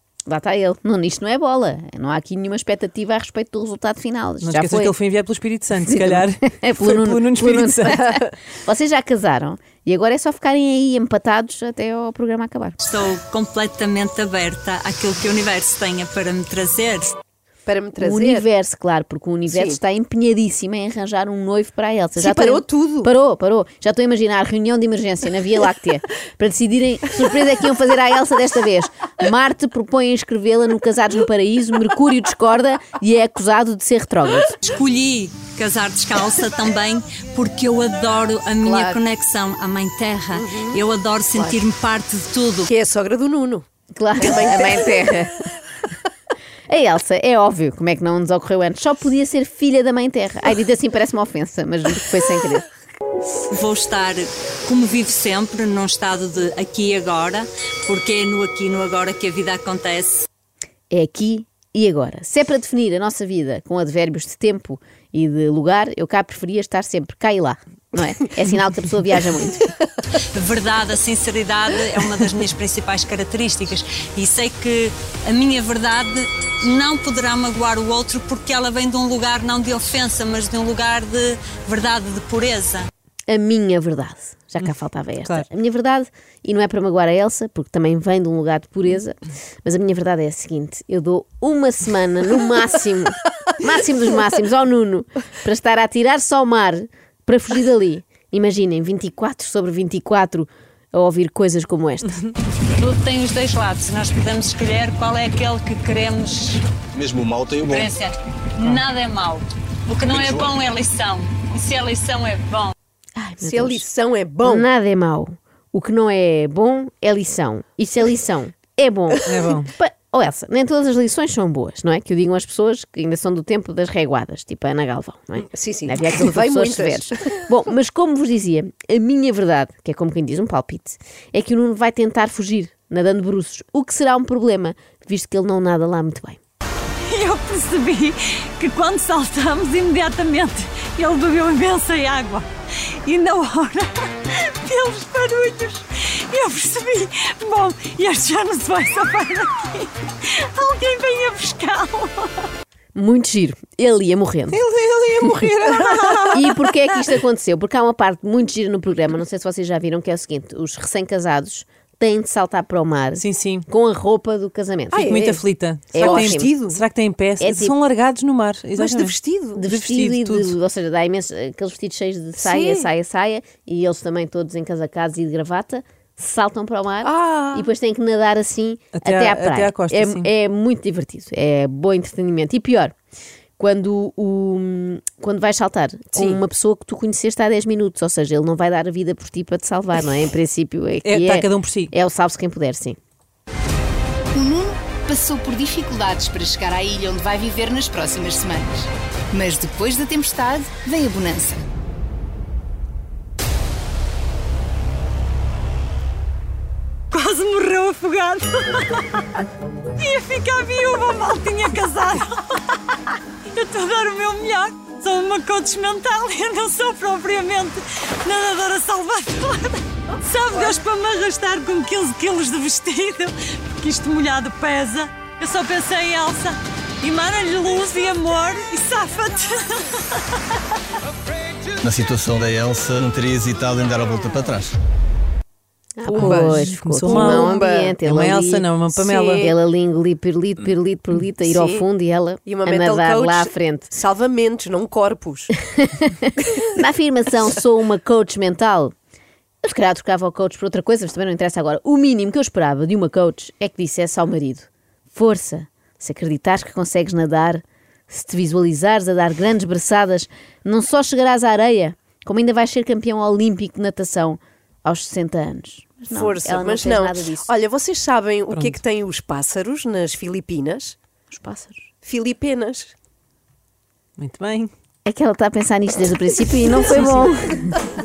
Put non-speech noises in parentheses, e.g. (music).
Lá está ele. Não, isto não é bola. Não há aqui nenhuma expectativa a respeito do resultado final. Isto Não já esqueças foi. que ele foi enviado pelo Espírito Santo, se calhar. (laughs) É Foi pelo Nuno pelo Espírito Nuno. Santo. (laughs) Vocês já casaram e agora é só ficarem aí empatados até ao programa acabar. Estou completamente aberta àquilo que o universo tenha para me trazer. Para me trazer. O universo, claro, porque o universo Sim. está empenhadíssimo em arranjar um noivo para a Elsa. Sim, estou a- parou tudo. Parou, parou. Já estou a imaginar reunião de emergência na Via (laughs) Láctea para decidirem que surpresa é que iam fazer à Elsa desta vez. Marte propõe inscrevê-la no Casados no Paraíso, Mercúrio discorda e é acusado de ser retrógrado. Escolhi casar descalça também porque eu adoro a minha Claro. conexão à Mãe Terra. Eu adoro sentir-me parte de tudo. Que é a sogra do Nuno. Claro, a mãe terra. A Elsa, é óbvio, como é que não nos ocorreu antes? Só podia ser filha da mãe terra. Ai, dito assim parece uma ofensa, mas foi sem querer. Vou estar, como vivo sempre, num estado de aqui e agora, porque é no aqui e no agora que a vida acontece. É aqui e agora. Se é para definir a nossa vida com advérbios de tempo e de lugar, eu cá preferia estar sempre cá e lá, não é? É sinal que a pessoa viaja muito. A verdade, a sinceridade é uma das minhas (laughs) principais características e sei que a minha verdade não poderá magoar o outro porque ela vem de um lugar não de ofensa, mas de um lugar de verdade, de pureza. A minha verdade. Já cá faltava esta. claro. A minha verdade, e não é para magoar a Elsa, porque também vem de um lugar de pureza, mas a minha verdade é a seguinte: eu dou uma semana, no máximo, máximo dos máximos, ao Nuno, para estar a atirar-se ao mar, para fugir dali. Imaginem, 24 sobre 24 a ouvir coisas como esta. Tudo tem os dois lados. Nós podemos escolher qual é aquele que queremos Mesmo o mau tem o bom. diferenciar. Nada é mau. O que não é bom é lição. E se a lição é bom, Ai, meu Se a Deus. lição é bom, Nada é mau. O que não é bom é lição. E se a lição é (laughs) bom. É bom. Pa- Oh, Elsa, nem todas as lições são boas, não é? Que o digam as pessoas que ainda são do tempo das reguadas, tipo a Ana Galvão, não é? Hum, Sim, sim. Havia aquelas (laughs) Vem pessoas muitas. severas. Bom, mas como vos dizia, a minha verdade, que é como quem diz um palpite, é que o Nuno vai tentar fugir, nadando bruços, o que será um problema, visto que ele não nada lá muito bem. (laughs) eu percebi que quando saltamos, imediatamente ele bebeu imensa água. E na hora, (laughs) pelos barulhos, eu percebi: bom, este já não se vai safar daqui. (laughs) Alguém venha buscá-lo. Muito giro, ele ia morrendo. Ele ia morrer. (laughs) E porquê é que isto aconteceu? Porque há uma parte muito gira no programa, não sei se vocês já viram, que é o seguinte: os recém-casados têm de saltar para o mar sim, sim. com a roupa do casamento. Fico muito aflita. É será, que tem, ótimo. vestido? será que tem peça? É tipo- São largados no mar. Exatamente. mas de vestido. de de vestido, vestido, e de, tudo. ou seja, dá imenso, aqueles vestidos cheios de saia, Sim. saia, saia, e eles também todos encasacados e de gravata, saltam para o mar Ah. e depois têm que nadar assim até, Até à à- praia. até à costa, é, sim. é muito divertido, é bom entretenimento. E pior, quando, o, quando vais saltar com uma pessoa que tu conheceste há 10 minutos, ou seja, ele não vai dar a vida por ti para te salvar, não é? Em princípio, é, que É, tá cada um por si. É o salve-se quem puder, sim. O Nuno passou por dificuldades para chegar à ilha onde vai viver nas próximas semanas. Mas depois da tempestade, vem a bonança. Quase morreu afogado. (laughs) Ia ficar viúva, mal tinha casado. (laughs) Eu estou a dar o meu melhor. Sou uma coach mental (laughs) e não sou propriamente nadadora salvadora. (laughs) Sabe Deus para me arrastar com 15 quilos de vestido, porque isto molhado pesa. Eu só pensei, Elsa, emana-lhe luz e amor e safa-te. Na situação da Elsa, não teria hesitado em dar a volta para trás. Ah, Pumbas. pois, ficou Começou aqui mal. um Pumba. ambiente. É uma ele ali- Elsa, não, é uma Pamela. Sim. Ela ali engolir perlito, perlito, perlito, a ir ao Sim. fundo e ela E uma a mental nadar coach lá à frente. Salvamentos, não corpos. (laughs) Na afirmação, sou uma coach mental. Eu se calhar trocava o coach por outra coisa, mas também não interessa agora. O mínimo que eu esperava de uma coach é que dissesse ao marido: Força, se acreditares que consegues nadar, se te visualizares a dar grandes braçadas, não só chegarás à areia, como ainda vais ser campeão olímpico de natação aos 60 anos. Mas (laughs) não, Força, ela não mas fez não. nada disso. Olha, vocês sabem o que é que têm os pássaros nas Filipinas? Os pássaros. Filipinas. Muito bem. É que ela está a pensar nisto desde o princípio e não foi bom.